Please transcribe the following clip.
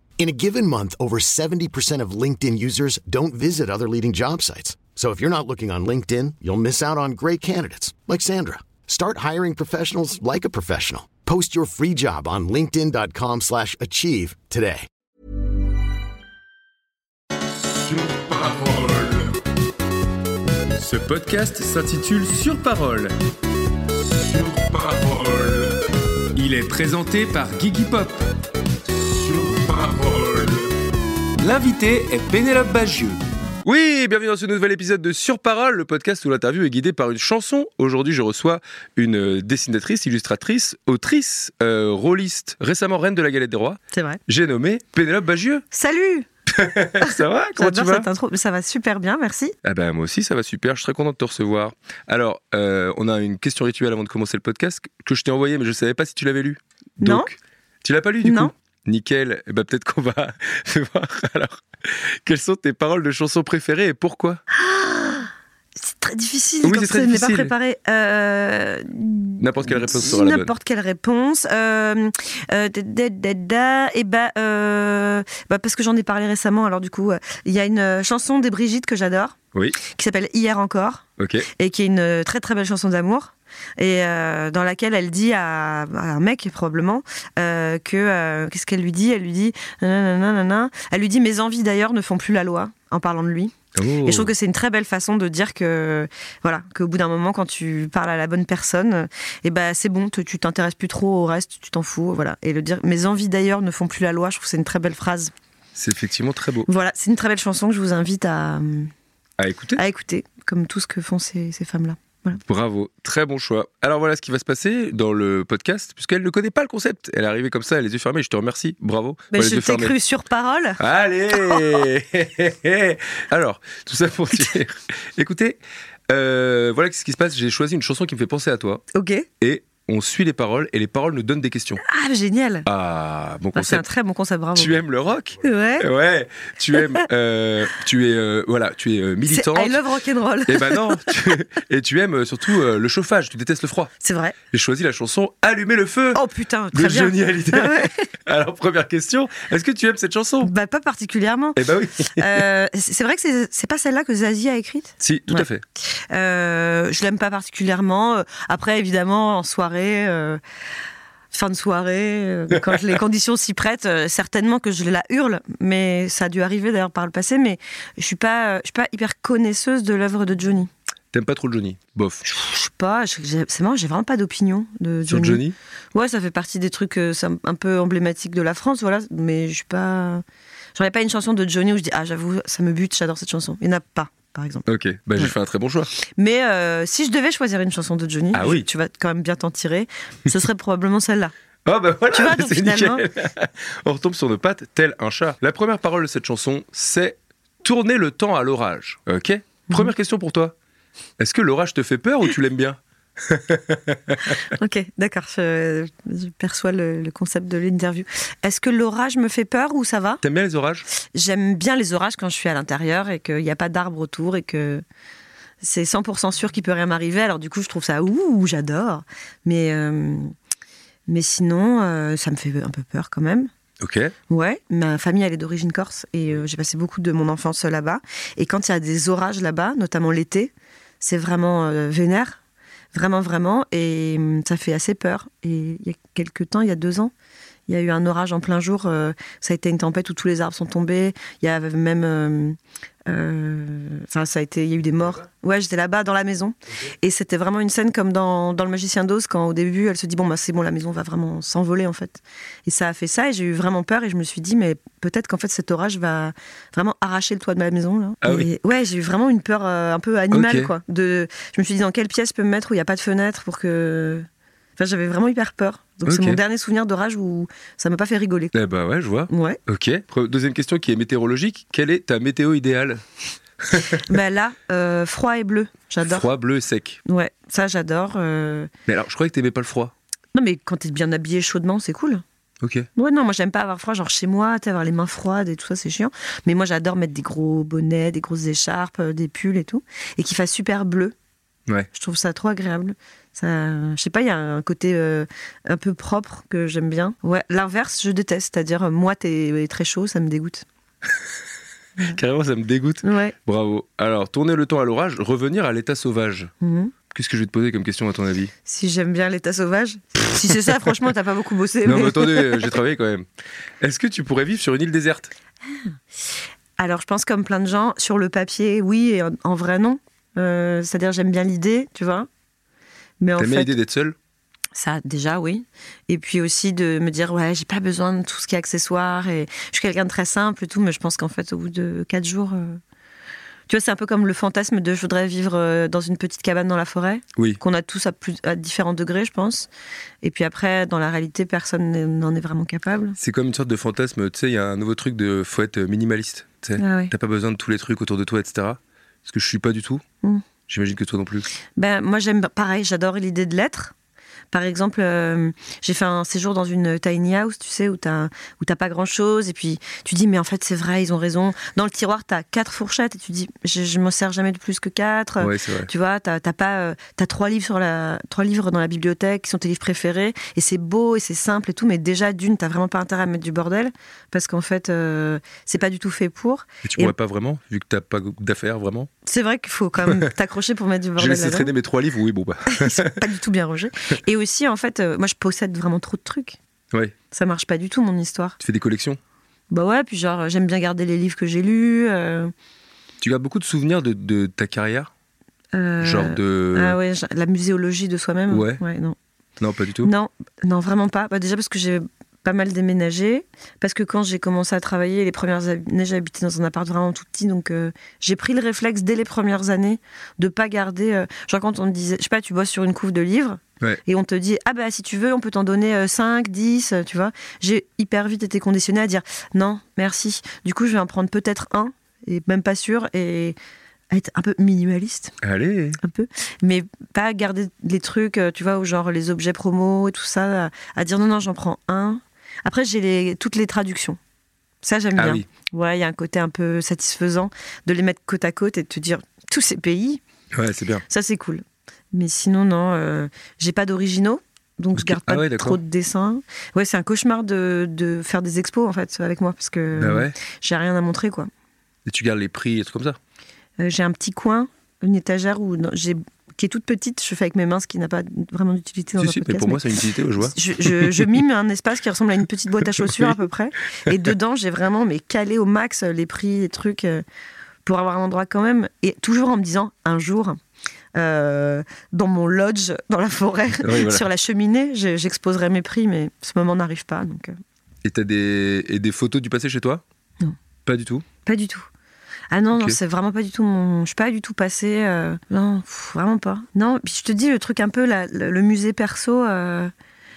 In a given month, over 70% of LinkedIn users don't visit other leading job sites. So if you're not looking on LinkedIn, you'll miss out on great candidates like Sandra. Start hiring professionals like a professional. Post your free job on linkedin.com/achieve slash achieve today. Ce podcast s'intitule Sur parole. Il est présenté par Gigi Pop. L'invité est Pénélope Bagieux. Oui, bienvenue dans ce nouvel épisode de Sur Parole, le podcast où l'interview est guidée par une chanson. Aujourd'hui, je reçois une euh, dessinatrice, illustratrice, autrice, euh, rôliste, récemment reine de la galette des rois. C'est vrai. J'ai nommé Pénélope Bagieux. Salut Ah, Ça va Comment tu J'adore vas cette intro. Ça va super bien, merci. Ah ben moi aussi ça va super, je suis très content de te recevoir. Alors, euh, on a une question rituelle avant de commencer le podcast que je t'ai envoyée mais je savais pas si tu l'avais lu. Non. Donc, tu l'as pas lu du Non. coup Nickel, eh ben, peut-être qu'on va voir. Alors, quelles sont tes paroles de chansons préférées et pourquoi C'est très difficile. Oui, comme c'est ça, très je n'ai pas difficile. préparé. Euh, N'importe quelle réponse sera la bonne. N'importe quelle réponse. Euh, euh, da- da- da- da. Eh ben, euh, bah, parce que j'en ai parlé récemment, alors du coup, euh, il y a une euh, chanson des Brigitte que j'adore. Oui. Qui s'appelle Hier encore. Ok. et qui est une euh, très très belle chanson d'amour et euh, dans laquelle elle dit à, à un mec probablement euh, que euh, qu'est-ce qu'elle lui dit elle lui dit nanana, nanana. elle lui dit mes envies d'ailleurs ne font plus la loi en parlant de lui Oh, et je trouve que c'est une très belle façon de dire que voilà qu'au bout d'un moment quand tu parles à la bonne personne et ben c'est bon tu tu t'intéresses plus trop au reste tu t'en fous voilà et le dire mes envies d'ailleurs ne font plus la loi je trouve que c'est une très belle phrase C'est effectivement très beau. voilà c'est une très belle chanson que je vous invite à, À écouter. à écouter comme tout ce que font ces, ces femmes là Bravo, très bon choix. Alors voilà ce qui va se passer dans le podcast, puisqu'elle ne connaît pas le concept. Elle est arrivée comme ça, les yeux fermés. Je te remercie, bravo. Enfin, Mais les Bah, je yeux t'ai fermés. cru sur parole Allez Alors, tout ça pour dire. Écoutez, euh, voilà ce qui se passe. J'ai choisi une chanson qui me fait penser à toi. Ok. Et on suit les paroles et les paroles nous donnent des questions. Ah, génial. Ah, bon Bah, c'est un concept. très bon concept, bravo. Tu Euh, aimes le rock Ouais. Ouais, tu aimes. euh, tu es, euh, voilà, tu es euh, C'est I militante. love rock'n'roll. Et ben non, tu- et tu aimes euh, surtout euh, le chauffage, tu détestes le froid. C'est vrai. J'ai choisi la chanson Allumer le feu Oh putain, de très bien. Johnny Hallyday. Ah ouais. Alors première question, est-ce que tu aimes cette chanson Bah, pas particulièrement. Eh ben oui, Euh, c'est c'est vrai que c'est c'est pas celle-là que Zazie a écrite. si, tout à Ouais. fait. Euh, je l'aime pas particulièrement. Euh, Après, évidemment, en soirée, euh, fin de soirée, euh, quand les conditions s'y prêtent, euh, certainement que je la hurle. Mais ça a dû arriver d'ailleurs par le passé. Mais je suis pas, euh, je suis pas hyper connaisseuse de l'œuvre de Johnny. T'aimes pas trop le Johnny Bof. Je sais pas. je- j'ai- C'est marrant, j'ai vraiment pas d'opinion de Sur Johnny Ouais, ça fait partie des trucs euh, ça, un peu emblématiques de la France, voilà. Mais je suis pas. J'en ai pas une chanson de Johnny où je dis Ah, j'avoue, ça me bute, j'adore cette chanson. Il n'y en a pas, par exemple. Ok, bah, j'ai Ouais. fait un très bon choix. Mais euh, si je devais choisir une chanson de Johnny, Ah oui. tu vas quand même bien t'en tirer, ce serait probablement celle-là. Ah bah voilà, Tu vois, mais donc c'est finalement- nickel. On retombe sur nos pattes tel un chat. La première parole de cette chanson, c'est tourner le temps à l'orage. Ok Première Mhm. question pour toi. Est-ce que l'orage te fait peur ou tu l'aimes bien ok, d'accord, je, je perçois le, le concept de l'interview. Est-ce que l'orage me fait peur ou ça va T'aimes bien les orages J'aime bien les orages quand je suis à l'intérieur et qu'il n'y a pas d'arbres autour et que c'est 100% sûr qu'il peut rien m'arriver. Alors du coup, je trouve ça ouh, j'adore. Mais euh, mais sinon, euh, ça me fait un peu peur quand même. Ok. Ouais, ma famille elle est d'origine corse et euh, j'ai passé beaucoup de mon enfance là-bas. Et quand il y a des orages là-bas, notamment l'été, c'est vraiment euh, vénère, vraiment vraiment, et hum, ça fait assez peur. Et il y a quelques temps, il y a deux ans, il y a eu un orage en plein jour. euh, ça a été une tempête où tous les arbres sont tombés. Il y avait même, euh, euh, enfin ça a été, il y a eu des morts. Ouais, j'étais là-bas dans la maison et c'était vraiment une scène comme dans, dans le Magicien d'Oz quand au début elle se dit bon bah c'est bon la maison va vraiment s'envoler en fait. Et ça a fait ça, et j'ai eu vraiment peur, et je me suis dit, mais peut-être qu'en fait cet orage va vraiment arracher le toit de ma maison. Là. Ah Et- oui. Ouais, j'ai eu vraiment une peur euh, un peu animale, Ok. quoi. De, je me suis dit, dans quelle pièce je peux me mettre où il n'y a pas de fenêtre pour que. Enfin, j'avais vraiment hyper peur. Donc c'est Ok. mon dernier souvenir d'orage où ça m'a pas fait rigoler. Eh bah ouais, je vois. Ouais. Ok. Pre- Deuxième question qui est météorologique. Quelle est ta météo idéale bah là, euh, froid et bleu, j'adore. Froid, bleu et sec. Ouais, ça j'adore. euh. Mais alors, je croyais que t'aimais pas le froid. Non, mais quand t'es bien habillé chaudement, c'est cool. Ok. Ouais, non, moi j'aime pas avoir froid, genre chez moi, tu sais, avoir les mains froides et tout ça, c'est chiant. Mais moi j'adore mettre des gros bonnets, des grosses écharpes, euh, des pulls et tout. Et qu'il fasse super bleu. Ouais. Je trouve ça trop agréable. Ça, je sais pas, il y a un côté euh, un peu propre que j'aime bien. Ouais, l'inverse, je déteste. C'est-à-dire, euh, moi, t'es très chaud, ça me dégoûte. Carrément, ça me dégoûte. Ouais. Bravo. Alors, tourner le temps à l'orage, revenir à l'état sauvage. Mhm. Qu'est-ce que je vais te poser comme question à ton avis Si j'aime bien l'état sauvage. si c'est ça, franchement, t'as pas beaucoup bossé. Non, mais mais- attendez, euh, j'ai travaillé quand même. Est-ce que tu pourrais vivre sur une île déserte Alors, je pense comme plein de gens, sur le papier, oui, et en, en vrai, non. Euh, C'est-à-dire, j'aime bien l'idée, tu vois. Mais en T'aimes bien fait, l'idée d'être seule ça, déjà, oui. Et puis aussi de me dire, ouais, j'ai pas besoin de tout ce qui est accessoire. Et je suis quelqu'un de très simple et tout, mais je pense qu'en fait, au bout de quatre jours. euh, Tu vois, c'est un peu comme le fantasme de je voudrais vivre euh, dans une petite cabane dans la forêt, Oui. qu'on a tous à, plus, à différents degrés, je pense. Et puis après, dans la réalité, personne n'est- n'en est vraiment capable. C'est comme une sorte de fantasme, tu sais, il y a un nouveau truc de faut être euh, minimaliste. tu sais. Ah ouais. T'as pas besoin de tous les trucs autour de toi, etc. Parce que je suis pas du tout. Mm. J'imagine que toi non plus. Ben, moi, j'aime pareil, j'adore l'idée de l'être. Par exemple, euh, j'ai fait un séjour dans une tiny house, tu sais, où t'as où t'as pas grand chose, et puis tu dis, mais en fait, c'est vrai, ils ont raison. Dans le tiroir, t'as quatre fourchettes, et tu dis, je, je m'en sers jamais de plus que quatre. Ouais, c'est vrai. Tu vois, t'as t'as pas, euh, t'as trois livres sur la, trois livres dans la bibliothèque qui sont tes livres préférés, et c'est beau et c'est simple et tout, mais déjà d'une, t'as vraiment pas intérêt à mettre du bordel parce qu'en fait, euh, c'est pas du tout fait pour. Et tu Et- pourrais pas vraiment, vu que t'as pas d'affaires vraiment. C'est vrai qu'il faut quand même t'accrocher pour mettre du J'ai bordel. laissé là-dedans. traîner mes trois livres, oui, bon bah. ils sont pas du tout bien rangés. Et aussi, en fait, euh, moi, je possède vraiment trop de trucs. Ouais, Ça marche pas du tout, mon histoire. tu fais des collections. Bah ouais, puis genre, euh, j'aime bien garder les livres que j'ai lus. euh, Tu gardes beaucoup de souvenirs de, de ta carrière euh, Genre de. Ah ouais, genre, la muséologie de soi-même. Ouais. non. Non, pas du tout. non. Non, vraiment pas. Bah, déjà parce que j'ai pas mal déménagé. Parce que quand j'ai commencé à travailler, les premières années, j'ai habité dans un appart vraiment tout petit. Donc, euh, j'ai pris le réflexe dès les premières années de pas garder. euh, genre, quand on me disait, je sais pas, tu bosses sur une couve de livres. Ouais. Et on te dit, ah bah si tu veux, on peut t'en donner 5, 10, euh, tu vois. J'ai hyper vite été conditionnée à dire, non, merci. Du coup, je vais en prendre peut-être un, et même pas sûr, et être un peu minimaliste Allez un peu, mais pas garder les trucs, euh, tu vois, ou genre les objets promo et tout ça, à, à dire non, non, j'en prends un. Après, j'ai les, toutes les traductions. Ça, j'aime Ah bien. oui. Ouais, il y a un côté un peu satisfaisant de les mettre côte à côte et de te dire tous ces pays, Ouais, c'est bien. ça, c'est cool. Mais sinon, non, euh, j'ai pas d'originaux. Donc, je Ok. garde Ah pas ouais, d'accord. trop de dessins. Ouais, c'est un cauchemar de, de faire des expos, en fait, avec moi, parce que Bah ouais. j'ai rien à montrer, quoi. Et tu gardes les prix et trucs comme ça. Euh, j'ai un petit coin, une étagère où non, j'ai qui est toute petite, je fais avec mes mains, ce qui n'a pas vraiment d'utilité dans si, un si, mais podcast. pour moi, c'est une utilité, je vois. je, je- je mime un espace qui ressemble à une petite boîte à chaussures à peu près. Et dedans, j'ai vraiment mais calé au max euh, les prix, les trucs, euh, pour avoir un endroit quand même. Et toujours en me disant, un jour, euh, dans mon lodge, dans la forêt, Oui, voilà. sur la cheminée, je- j'exposerai mes prix, mais ce moment n'arrive pas. Donc, euh, Et t'as des... et des photos du passé chez toi Non. Pas du tout. Pas du tout. Ah non, non Ok. c'est vraiment pas du tout mon. Je suis pas du tout passée. euh, Non, pff, vraiment pas. Non, puis je te dis, le truc un peu, la- le le musée perso, euh,